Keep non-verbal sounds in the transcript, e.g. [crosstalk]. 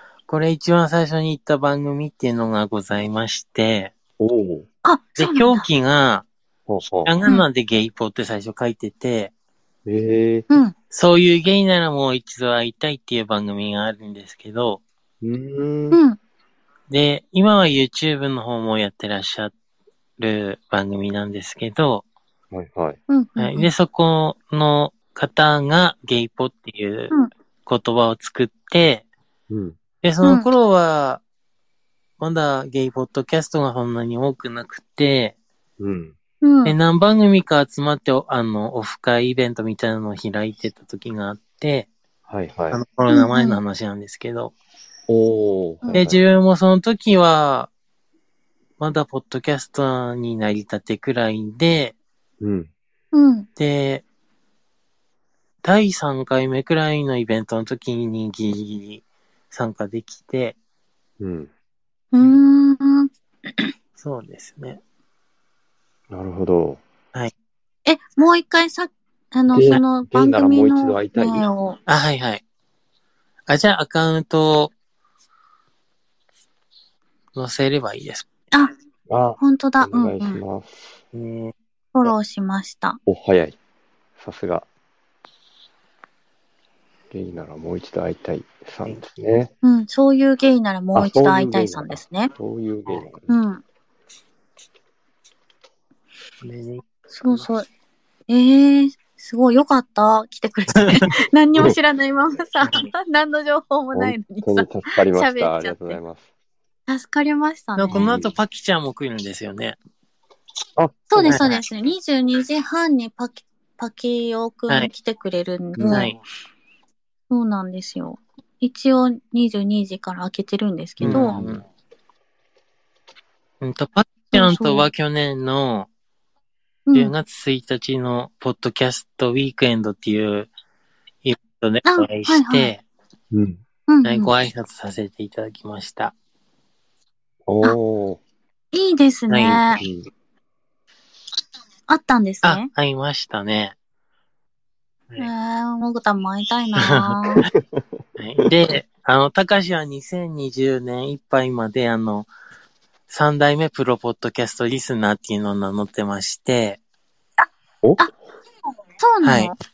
これ一番最初に言った番組っていうのがございまして、おお。あ、でそう、なん狂だ。気が、ほうほひらがなでゲイポって最初書いてて、う。ええうん。そういうゲイならもう一度会いたいっていう番組があるんですけど、うーん。うん。で、今は YouTube の方もやってらっしゃる番組なんですけど、はいはい。うん。うはい。んで、そこの方がゲイポっていううん言葉を作って、うん。で、その頃は、まだゲイポッドキャストがそんなに多くなくて、うん。うん。で、何番組か集まって、おあの、オフ会イベントみたいなのを開いてた時があって、はいはいあ。の、コロナ前の話なんですけど、おお。で、自分もその時は、まだポッドキャスターになりたてくらいで、うん。うん。で、第3回目くらいのイベントの時にギリギリ参加できて、うん。うーん。そうですね。なるほど。え、もう一回さ、あの、でその番ならも組う一度の会いたい名を、あ、はいはい。あ、じゃあアカウントを載せればいいです。あ、本当だ、おうんう願いん。しフます。えーォローしました。お、早い。さすが。ゲイならもう一度会いたいさんですね。うん、そういうゲイならもう一度会いたいさんですね。そういうゲイなのうん、これにそうそう。ええー、すごい、よかった。来てく [laughs] れて。何にも知らないままさ、何の情報もないのに本当さに、助かりまし喋た。っあちりゃってがとうございます。助かりましたねなんか。この後パキちゃんも来るんですよね。あ、そうです、そはういではす。22時半にパキ、パキオくはんい来てくれるんで、はい。そうなんですよ。一応22時から開けてるんですけど、うんうんうんと、パキちゃんとは去年うのん10月1日のポッドキャストウィークエンドっていうイベントでお会いしあはいて、うん。うんはい、うんご挨拶させていただきました。おー。いいですね。はうんあったんですあね、。会いましたね。えー、もぐたんも会いたいな [laughs] はいで、 [laughs] あの、たかしは2020年いっぱいまで、あの、三代目プロポッドキャストリスナーっていうのを名乗ってまして、そうなの、はい